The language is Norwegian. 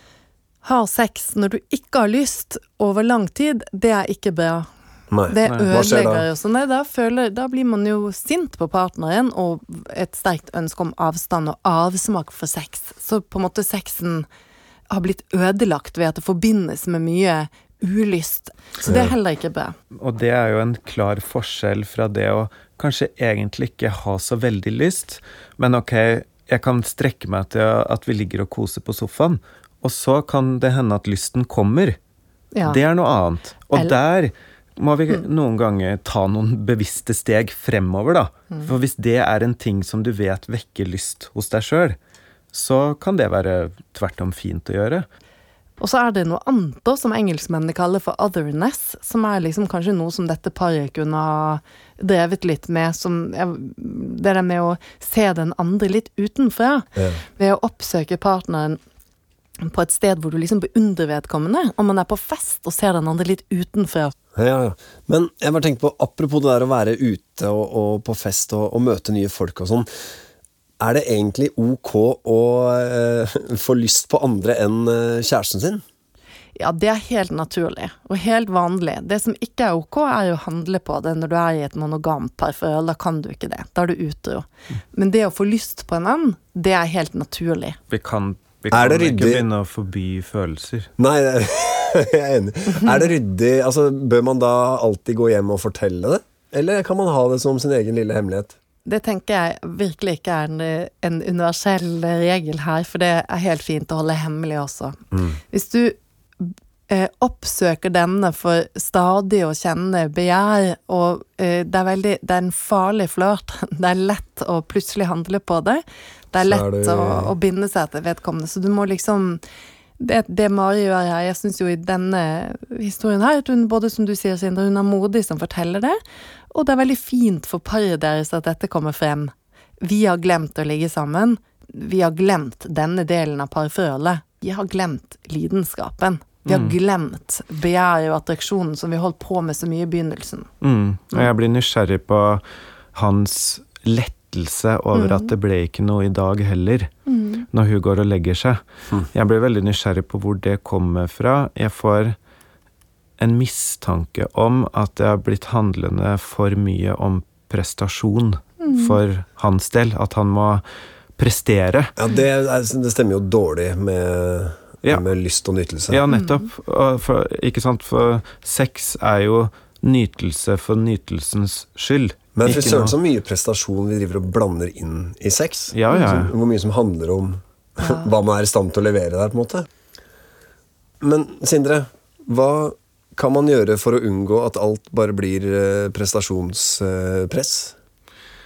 ha sex når du ikke har lyst over lang tid, det er ikke bra. Nei. Det ødelegger jo sånn. Da, føler, da blir man jo sint på partneren og et sterkt ønske om avstand og avsmak for sex. Så på en måte sexen har blitt ødelagt ved at det forbindes med mye ulyst. Så det er heller ikke bra. Og det er jo en klar forskjell fra det å kanskje egentlig ikke ha så veldig lyst, men ok, jeg kan strekke meg til at vi ligger og koser på sofaen, og så kan det hende at lysten kommer. Ja. Det er noe annet. Og Eller- der må vi noen ganger ta noen bevisste steg fremover, da. For hvis det er en ting som du vet vekker lyst hos deg sjøl, så kan det være tvert om fint å gjøre. Og så er det noe annet da, som engelskmennene kaller for otherness, som er liksom kanskje noe som dette paret kunne ha drevet litt med, som det der med å se den andre litt utenfra. Ja. Ved å oppsøke partneren på et sted hvor du liksom beundrer vedkommende. Om man er på fest og ser den andre litt utenfra. Ja, ja. Men jeg bare tenkte på, apropos det der å være ute og, og på fest og, og møte nye folk og sånn. Er det egentlig ok å eh, få lyst på andre enn eh, kjæresten sin? Ja, det er helt naturlig og helt vanlig. Det som ikke er ok, er å handle på det når du er i et monogamt parforhold. Da kan du ikke det. Da er du utro. Men det å få lyst på en annen, det er helt naturlig. Vi kan, vi Er kan det ikke begynne å forby følelser. Nei, jeg er enig. Er det ryddig? Altså, Bør man da alltid gå hjem og fortelle det? Eller kan man ha det som sin egen lille hemmelighet? Det tenker jeg virkelig ikke er en, en universell regel her, for det er helt fint å holde hemmelig også. Hvis du eh, oppsøker denne for stadig å kjenne begjær, og eh, det er veldig Det er en farlig flørt. Det er lett å plutselig handle på det. Det er lett er det- å, å binde seg til vedkommende, så du må liksom det, det Mari gjør her, jeg syns jo i denne historien her, at hun både som du sier, Sindre, hun er modig som forteller det, og det er veldig fint for paret deres at dette kommer frem. Vi har glemt å ligge sammen. Vi har glemt denne delen av parforholdet. Vi har glemt lidenskapen. Vi har glemt begjæret og attraksjonen som vi holdt på med så mye i begynnelsen. Mm. Og jeg blir nysgjerrig på hans lettelse over at det ble ikke noe i dag heller, når hun går og legger seg. Jeg blir veldig nysgjerrig på hvor det kommer fra. Jeg får en mistanke om at det har blitt handlende for mye om prestasjon for hans del. At han må prestere. Ja, Det, er, det stemmer jo dårlig med, Ja. med lyst og nytelse. Ja, nettopp. Og For, ikke sant? For sex er jo nytelse for nytelsens skyld. Men fy søren så mye prestasjon vi driver og blander inn i sex. Ja, ja. Så, hvor mye som handler om hva man er i stand til å levere der, på en måte. Men Sindre, hva kan man gjøre for å unngå at alt bare blir eh, prestasjonspress?